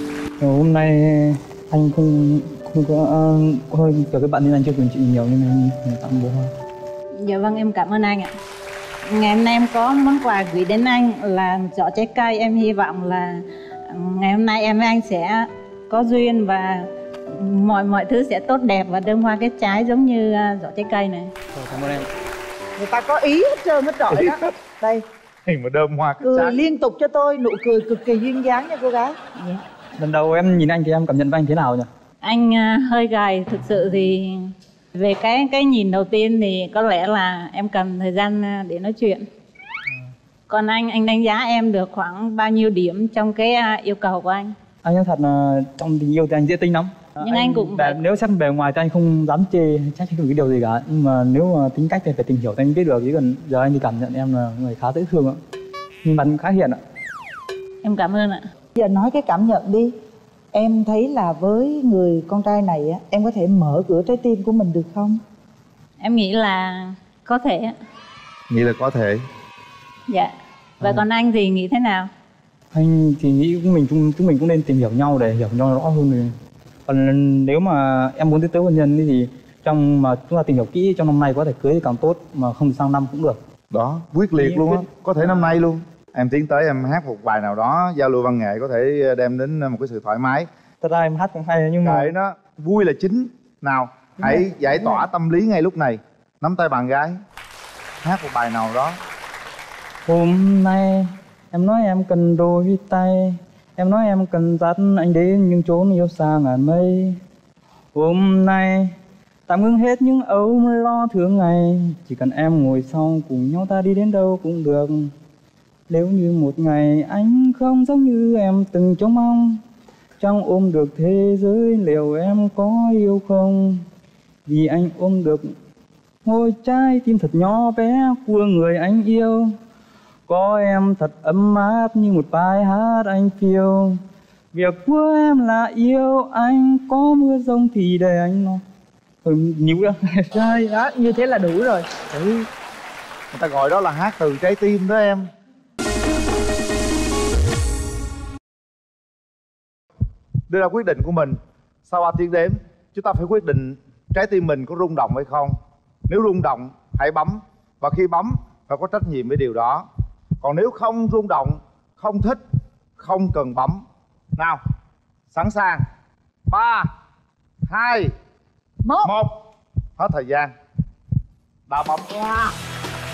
Ờ, hôm nay anh không không có ờ, có hơi kiểu các bạn nên anh chưa quyền chị nhiều nên anh tặng bố hoa. Dạ vâng em cảm ơn anh ạ. Ngày hôm nay em có món quà gửi đến anh là giỏ trái cây. Em hy vọng là ngày hôm nay em với anh sẽ có duyên và mọi mọi thứ sẽ tốt đẹp và đơm hoa kết trái giống như à, giỏ trái cây này. Ờ, cảm ơn em người ta có ý hết trơn hết trọi đó đây. Hình mà đơm hoa cười trái liên tục cho tôi nụ cười cực kỳ duyên dáng nha cô gái. Dạ. lần đầu em nhìn anh thì em cảm nhận với anh thế nào nhỉ? Anh à, hơi gầy. Thực sự thì về cái cái nhìn đầu tiên thì có lẽ là em cần thời gian à, để nói chuyện. Còn anh anh đánh giá em được khoảng bao nhiêu điểm trong cái à, yêu cầu của anh? Anh nói thật là trong tình yêu thì anh dễ tính lắm Nhưng anh cũng bề- vậy. nếu xét bề ngoài thì anh không dám chê trách cái điều gì cả. Nhưng mà nếu mà tính cách thì phải tìm hiểu thì anh biết được chứ còn giờ anh thì cảm nhận em là người khá dễ thương ạ. Nhưng mà khá hiền ạ. Em cảm ơn ạ. Giờ nói cái cảm nhận đi. Em thấy là với người con trai này á em có thể mở cửa trái tim của mình được không? Em nghĩ là có thể ạ. nghĩ là có thể. Dạ. Và còn anh thì nghĩ thế nào? Anh thì nghĩ chúng mình chúng, chúng mình cũng nên tìm hiểu nhau để hiểu nhau rõ hơn còn nếu mà em muốn tiến tới hôn nhân thì trong mà chúng ta tìm hiểu kỹ trong năm nay có thể cưới thì càng tốt mà không sang năm cũng được. Đó quyết liệt luôn á. có thể năm nay luôn. Em tiến tới em hát một bài nào đó giao lưu văn nghệ có thể đem đến một cái sự thoải mái. Thật ra em hát cũng hay nhưng mà kệ nó vui là chính. Nào hãy giải tỏa tâm lý ngay lúc này. Nắm tay bạn gái. Hát một bài nào đó. Hôm nay em nói em cần đôi tay em nói em cần dắt anh đến những chốn yêu xa ngàn mây. Hôm nay tạm ngưng hết những âu lo thường ngày. Chỉ cần em ngồi sau cùng nhau ta đi đến đâu cũng được. Nếu như một ngày anh không giống như em từng trông mong, chẳng ôm được thế giới liệu em có yêu không? Vì anh ôm được ngôi trái tim thật nhỏ bé của người anh yêu có em thật ấm áp như một bài hát anh phiêu. Việc của em là yêu anh có mưa rông thì để anh lo. Ừ, níu đó rồi đó như thế là đủ rồi. Ừ. người ta gọi đó là hát từ trái tim đó em. Đưa ra quyết định của mình. Sau ba tiếng đếm? Chúng ta phải quyết định trái tim mình có rung động hay không. Nếu rung động hãy bấm. Và khi bấm phải có trách nhiệm với điều đó còn nếu không rung động không thích không cần bấm. Nào sẵn sàng. Ba hai một. một. Hết thời gian. Đã bấm.